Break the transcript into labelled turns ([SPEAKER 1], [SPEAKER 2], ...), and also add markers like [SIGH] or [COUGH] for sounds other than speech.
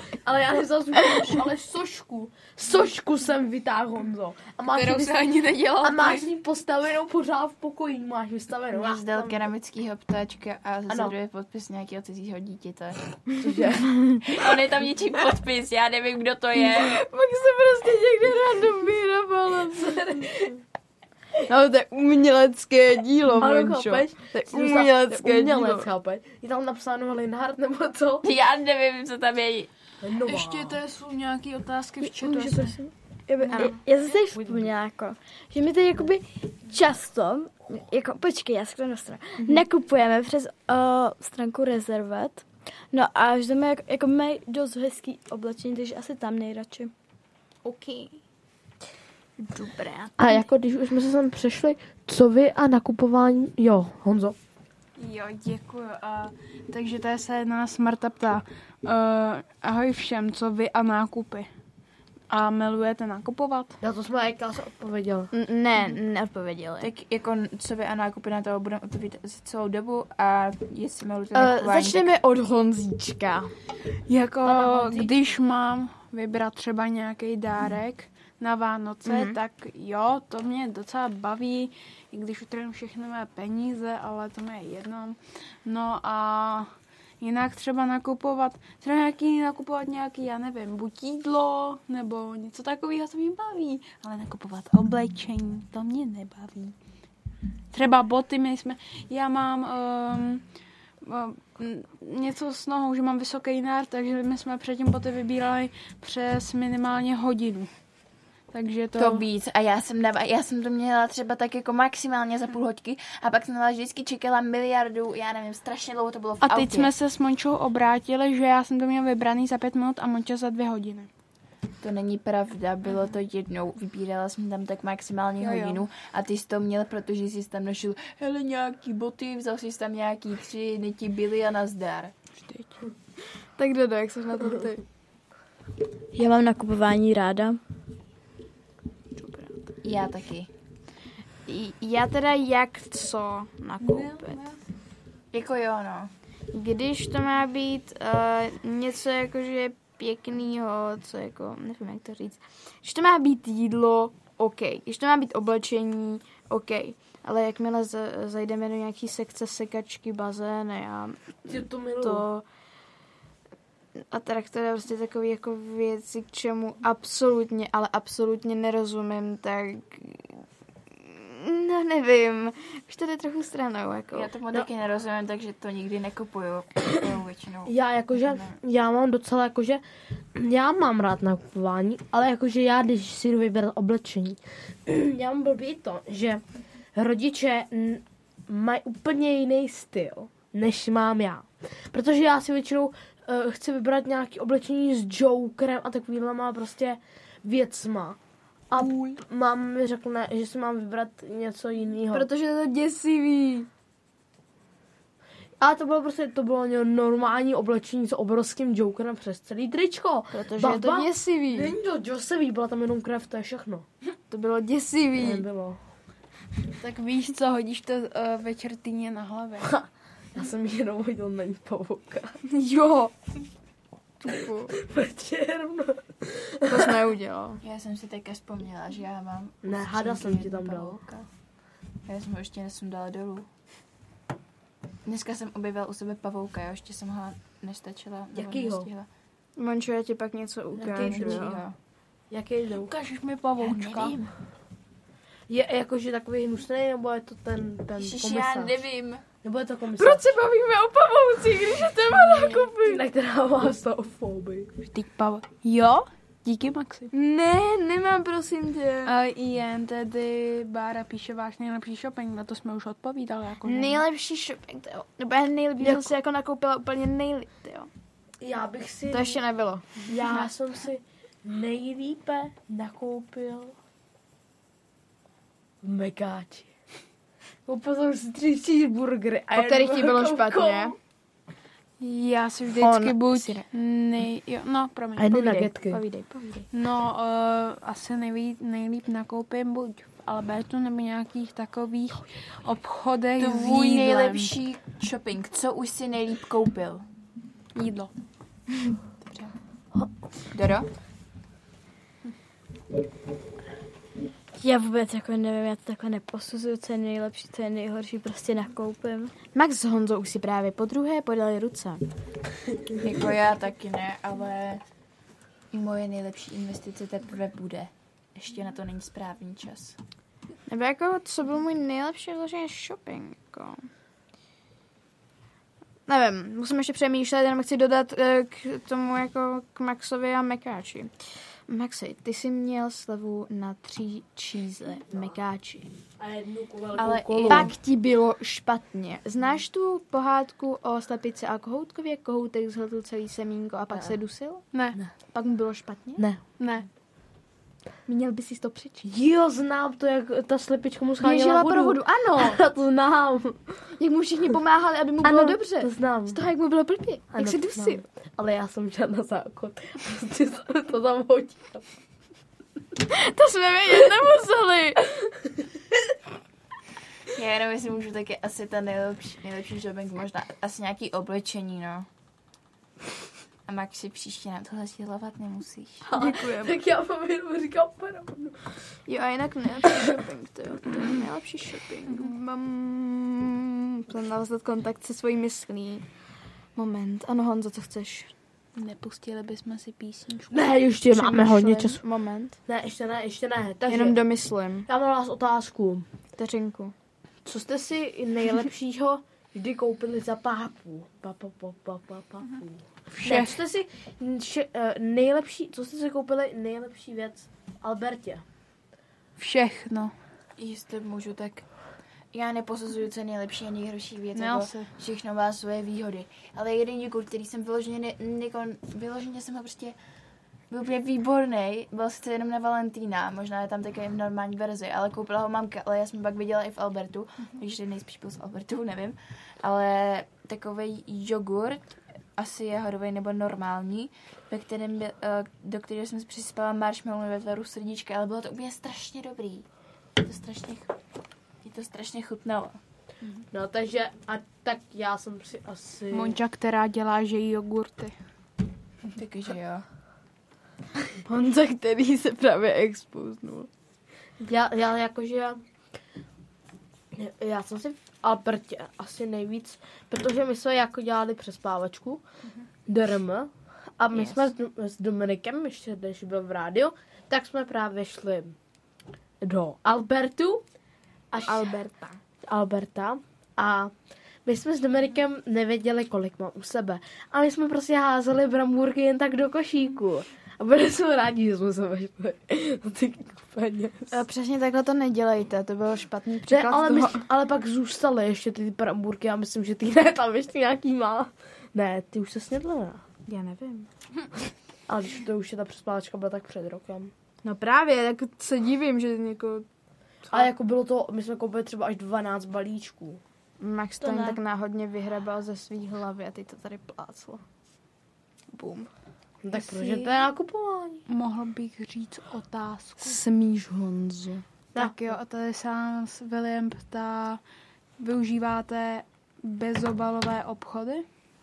[SPEAKER 1] Ale já nevzal sušku, ale sošku. Sošku jsem vytáhl, Honzo. A máš
[SPEAKER 2] Kterou se ani nedělal
[SPEAKER 1] A máš ji postavenou pořád v pokoji, máš vystavenou. Já
[SPEAKER 3] Zdal
[SPEAKER 1] tam-
[SPEAKER 3] keramického ptáčka a
[SPEAKER 1] Ano.
[SPEAKER 3] zazaduje podpis nějakého cizího dítěte.
[SPEAKER 1] Cože? [LAUGHS]
[SPEAKER 3] On je tam něčí podpis, já nevím, kdo to je.
[SPEAKER 4] Pak se prostě někde random vyhrabala. No, to je umělecké dílo,
[SPEAKER 1] Ano,
[SPEAKER 4] Mončo.
[SPEAKER 1] chápeš?
[SPEAKER 4] To je umělecké
[SPEAKER 1] to je umělec,
[SPEAKER 4] dílo.
[SPEAKER 1] chápeš? Je tam napsáno Linhard nebo co?
[SPEAKER 3] Já nevím, co tam je.
[SPEAKER 1] Nová.
[SPEAKER 2] Ještě to jsou nějaký otázky v chatu. Asi.
[SPEAKER 5] prosím? Já, jsem si vzpomněla, jako, že my teď jakoby často, jako počkej, já se na stranu,
[SPEAKER 4] Mhm.
[SPEAKER 5] nakupujeme přes uh, stránku Reservet, no a že tam jako, jako mají dost hezký oblečení, takže asi tam nejradši.
[SPEAKER 4] OK. Dobré.
[SPEAKER 1] A jako když už jsme se sem přešli, co vy a nakupování, jo, Honzo.
[SPEAKER 2] Jo, děkuji. A, takže tady se nás Marta ptá. Uh, ahoj všem, co vy a nákupy? A milujete nakupovat?
[SPEAKER 1] Na to jsme Eka se odpověděl.
[SPEAKER 4] N- Ne, neodpověděli.
[SPEAKER 3] Tak jako co vy a nákupy na to budeme odpovídat za celou dobu a jestli milujete
[SPEAKER 4] Uh,
[SPEAKER 3] nakupování,
[SPEAKER 4] začneme od Honzíčka.
[SPEAKER 2] Jako
[SPEAKER 4] Honzík.
[SPEAKER 2] když mám vybrat třeba nějaký dárek na Vánoce,
[SPEAKER 4] Mhm.
[SPEAKER 2] mm-hmm. tak jo, to mě docela baví, i když utrácím všechny mé peníze, ale to mi je jedno. No a jinak třeba nakupovat, třeba nějaký, nakupovat nějaký, já nevím, buď jídlo, nebo něco takového, to mě baví, ale nakupovat oblečení, to mě nebaví. Třeba boty, my jsme, já mám um, něco s nohou, že mám vysoký nárt, takže my jsme předtím boty vybírali přes minimálně hodinu. Takže to...
[SPEAKER 3] to víc. A já jsem, dava, já jsem to měla třeba tak jako maximálně za půl hoďky a pak jsem na vás vždycky čekala miliardu, já nevím, strašně dlouho to bylo v
[SPEAKER 2] A
[SPEAKER 3] autě.
[SPEAKER 2] teď jsme se s Mončou obrátili, že já jsem to měl vybraný za pět minut a Monča za dvě hodiny.
[SPEAKER 3] To není pravda, bylo to jednou, vybírala jsem tam tak maximálně
[SPEAKER 2] Jo, jo.
[SPEAKER 3] hodinu a ty jsi to měl, protože jsi tam našel, hele, nějaký boty, vzal jsi tam nějaký tři, neti byly a nazdar.
[SPEAKER 4] Tak Dodo, jak jsi na to ty?
[SPEAKER 5] Já mám nakupování ráda.
[SPEAKER 3] Já taky.
[SPEAKER 4] J- Já teda jak co nakoupit?
[SPEAKER 3] Jako jo, no.
[SPEAKER 4] Když to má být uh, něco jakože pěknýho, co jako, nevím jak to říct. Když to má být jídlo, OK. Když to má být oblečení, OK. Ale jakmile z- zajdeme do nějaký sekce sekačky, bazény a
[SPEAKER 1] Ty to
[SPEAKER 4] to... A traktor je prostě takový jako věci, k čemu absolutně, ale absolutně nerozumím, tak no nevím, už to jde trochu stranou, jako.
[SPEAKER 3] Já tomu taky nerozumím, takže to nikdy nekupuju. Kupuju většinou.
[SPEAKER 1] Já jakože, já mám docela jakože, já mám rád nakupování, ale jakože já, když si jdu vybrat oblečení, [CLEARS THROAT] já mám blbý to, že rodiče mají úplně jiný styl, než mám já. Protože já si většinou uh, chci vybrat nějaký oblečení s Jokerem a takovýhlema prostě věcma. A mám mi řekne, že si mám vybrat něco jiného.
[SPEAKER 4] Protože je to děsivý.
[SPEAKER 1] Ale to bylo prostě, to bylo normální oblečení s obrovským jokerem přes celý tričko.
[SPEAKER 4] Protože je to děsivý.
[SPEAKER 1] Není to děsivý, byla tam jenom krev, to je všechno.
[SPEAKER 4] To bylo děsivý.
[SPEAKER 1] Nebylo.
[SPEAKER 2] Tak víš co, hodíš to uh, večer týně na hlavě. [LAUGHS]
[SPEAKER 1] Já jsem jenom hodil na ní pavouka.
[SPEAKER 4] Jo. [LAUGHS]
[SPEAKER 1] Večer, no.
[SPEAKER 4] To jsi neudělal.
[SPEAKER 3] Já jsem si teďka vzpomněla, že já mám...
[SPEAKER 1] Ne, hada jsem ti tam dal.
[SPEAKER 3] Já jsem ho ještě nesundala dolů. Dneska jsem objevila u sebe pavouka, jo, ještě jsem ho nestačila.
[SPEAKER 1] Jakýho?
[SPEAKER 4] Mončo, já ti pak něco ukážu.
[SPEAKER 3] Jaký
[SPEAKER 4] jo.
[SPEAKER 3] jo.
[SPEAKER 1] Jaký druh?
[SPEAKER 2] Ukážeš mi pavoučka.
[SPEAKER 3] nevím.
[SPEAKER 1] Je jakože takový hnusný, nebo je to ten, ten
[SPEAKER 3] Ježiš, já nevím.
[SPEAKER 1] Nebo je to komisař?
[SPEAKER 4] Proč se bavíme o pavoucích, když je téma nákupy?
[SPEAKER 1] Na která má fobii.
[SPEAKER 2] Teď pav... Jo? Díky Maxi.
[SPEAKER 4] Ne, nemám, prosím tě.
[SPEAKER 2] A jen tedy Bára píše váš nejlepší shopping, na to jsme už odpovídali. Jako
[SPEAKER 4] Nejlepší shopping, to jo. Nebo já nejlepší, jako... jsem si jako nakoupila úplně nejlíp, jo.
[SPEAKER 1] Já bych si...
[SPEAKER 4] To ještě nebylo.
[SPEAKER 1] Já jsem si nejlípe nakoupil v Mekáči. Koupil jsem si tři cheeseburgery. a
[SPEAKER 4] Po kterých ti bylo špatně?
[SPEAKER 2] Já si vždycky
[SPEAKER 4] Hon,
[SPEAKER 2] buď
[SPEAKER 4] si
[SPEAKER 2] nej... Jo, no, promiň.
[SPEAKER 1] A
[SPEAKER 2] povídej.
[SPEAKER 1] nuggetky.
[SPEAKER 4] Povídej, povídej.
[SPEAKER 2] No, uh, asi nejlíp, nejlíp nakoupím buď v Albertu nebo nějakých takových obchodech s
[SPEAKER 3] Tvůj
[SPEAKER 2] jídlem.
[SPEAKER 3] nejlepší shopping, co už si nejlíp koupil?
[SPEAKER 2] Jídlo.
[SPEAKER 3] Doro?
[SPEAKER 5] Já vůbec jako nevím, já to takhle neposuzuju, co je nejlepší, co je nejhorší, prostě nakoupím. Max s Honzou už si právě po druhé podali ruce.
[SPEAKER 3] Jako já taky ne, ale moje nejlepší investice teprve bude. Ještě na to není správný čas.
[SPEAKER 4] Nebo jako, co byl můj nejlepší vložený shopping, jako... Nevím, musím ještě přemýšlet, jenom chci dodat eh, k tomu jako k Maxovi a Mekáči. Maxi, ty jsi měl slevu na tři v Mekáči.
[SPEAKER 1] A jednu
[SPEAKER 4] Ale
[SPEAKER 1] kolu.
[SPEAKER 4] pak ti bylo špatně. Znáš tu pohádku o slepici a kohoutkově? Kohoutek zhltl celý semínko a pak
[SPEAKER 1] Ne.
[SPEAKER 4] se dusil?
[SPEAKER 2] Ne.
[SPEAKER 1] Ne.
[SPEAKER 4] Pak mu bylo špatně?
[SPEAKER 1] Ne.
[SPEAKER 2] Ne.
[SPEAKER 4] Měl by si to přečíst.
[SPEAKER 1] Jo, znám to, jak ta slepička mu scháněla
[SPEAKER 4] pro vodu, ano. [LAUGHS]
[SPEAKER 1] to znám.
[SPEAKER 4] Jak mu všichni pomáhali, aby mu bylo
[SPEAKER 1] Ano,
[SPEAKER 4] dobře.
[SPEAKER 1] to znám.
[SPEAKER 4] Z toho, jak mu bylo blbě. Jak
[SPEAKER 1] Ano,
[SPEAKER 4] se
[SPEAKER 1] to
[SPEAKER 4] dusil.
[SPEAKER 1] znám. Ale já jsem šla na záchod. Prostě jsem to tam hodila. [LAUGHS]
[SPEAKER 4] To jsme vědět nemuseli.
[SPEAKER 3] Já jenom jestli můžu, tak je asi ta nejlepší, nejlepší shopping, možná asi nějaký oblečení, no. A Maxi, příště nám tohle sdělovat nemusíš. [LAUGHS]
[SPEAKER 4] Děkujem.
[SPEAKER 1] Tak já vám jenom říkám pravdu.
[SPEAKER 4] Jo, a jinak nejlepší shopping, to jo. To je nejlepší shopping. Mám... Jsem navazat kontakt se svojí myslí. Moment. Ano, Honzo, co chceš?
[SPEAKER 2] Nepustili bychom si písničku.
[SPEAKER 1] Ne, ještě máme hodně
[SPEAKER 4] Přemýšlím.
[SPEAKER 1] času.
[SPEAKER 4] Moment.
[SPEAKER 1] Ne, ještě ne, ještě ne. Takže
[SPEAKER 4] Jenom domyslím.
[SPEAKER 1] já mám vás otázku.
[SPEAKER 4] Vteřinku.
[SPEAKER 1] Co jste si nejlepšího kdy koupili za pápu? Pa, pa, pa, pa, pa, papu.
[SPEAKER 2] Všech.
[SPEAKER 1] Ne, co jste si še, uh, nejlepší, co jste si koupili nejlepší věc v Albertě?
[SPEAKER 2] Všechno.
[SPEAKER 3] Jestli můžu, tak já neposuzuju, co je nejlepší a nejhorší věc,
[SPEAKER 2] Ne,
[SPEAKER 3] jako všechno má svoje výhody. Ale jeden jogurt, který jsem vyloženě, ne, neko, vyloženě jsem ho prostě byl úplně výborný, byl sice jenom na Valentína, možná je tam také v normální verzi, ale koupila ho mamka, ale já jsem pak viděla i v Albertu, takže nejspíš byl z Albertu, nevím, ale takový jogurt, asi je hodový nebo normální, ve kterém, byl, eh, do kterého jsem si přispala marshmallow ve tvaru srdíčka, ale bylo to úplně strašně dobrý. Je to strašně, je to strašně chutnalo.
[SPEAKER 1] No, takže a tak já jsem si asi...
[SPEAKER 2] Monča, která dělá, že jí jogurty.
[SPEAKER 3] Takže jo.
[SPEAKER 4] Honza, který se právě expoznul.
[SPEAKER 1] Já, já jakože... Já jsem si Albertě asi nejvíc, protože my jsme jako dělali přespávačku, DRM, A my yes. jsme s, s Dominikem, ještě když byl v rádiu, tak jsme právě šli do Albertu. Až
[SPEAKER 4] Alberta.
[SPEAKER 1] Alberta. A my jsme s Dominikem nevěděli, kolik mám u sebe. A my jsme prostě házeli bramburky jen tak do košíku. A byli jsme rádi, že jsme se vešli. [LAUGHS] Ty peněz.
[SPEAKER 4] A přesně takhle to nedělejte, to byl špatný
[SPEAKER 1] Ne,
[SPEAKER 4] příklad
[SPEAKER 1] ale, my,
[SPEAKER 4] toho.
[SPEAKER 1] ale pak zůstaly ještě ty bramburky, já myslím, že ty ne, tam ještě nějaký má. Ne, ty už se snědla, ne?
[SPEAKER 4] Já nevím. [LAUGHS]
[SPEAKER 1] Ale když to už je ta přespávačka byla tak před rokem.
[SPEAKER 4] No právě, tak se divím, že jako...
[SPEAKER 1] Ale jako bylo to, my jsme koupili třeba až 12 balíčků.
[SPEAKER 4] Max
[SPEAKER 1] To
[SPEAKER 4] to jen
[SPEAKER 1] ne.
[SPEAKER 4] tak náhodně vyhrebal ze svý hlavy a teď to tady pláclo. Boom.
[SPEAKER 1] No tak proč je to je nakupování?
[SPEAKER 2] Mohl bych říct otázku.
[SPEAKER 4] Smíš, Honzo.
[SPEAKER 2] Tak jo, a tady se nás William ptá, využíváte bezobalové obchody?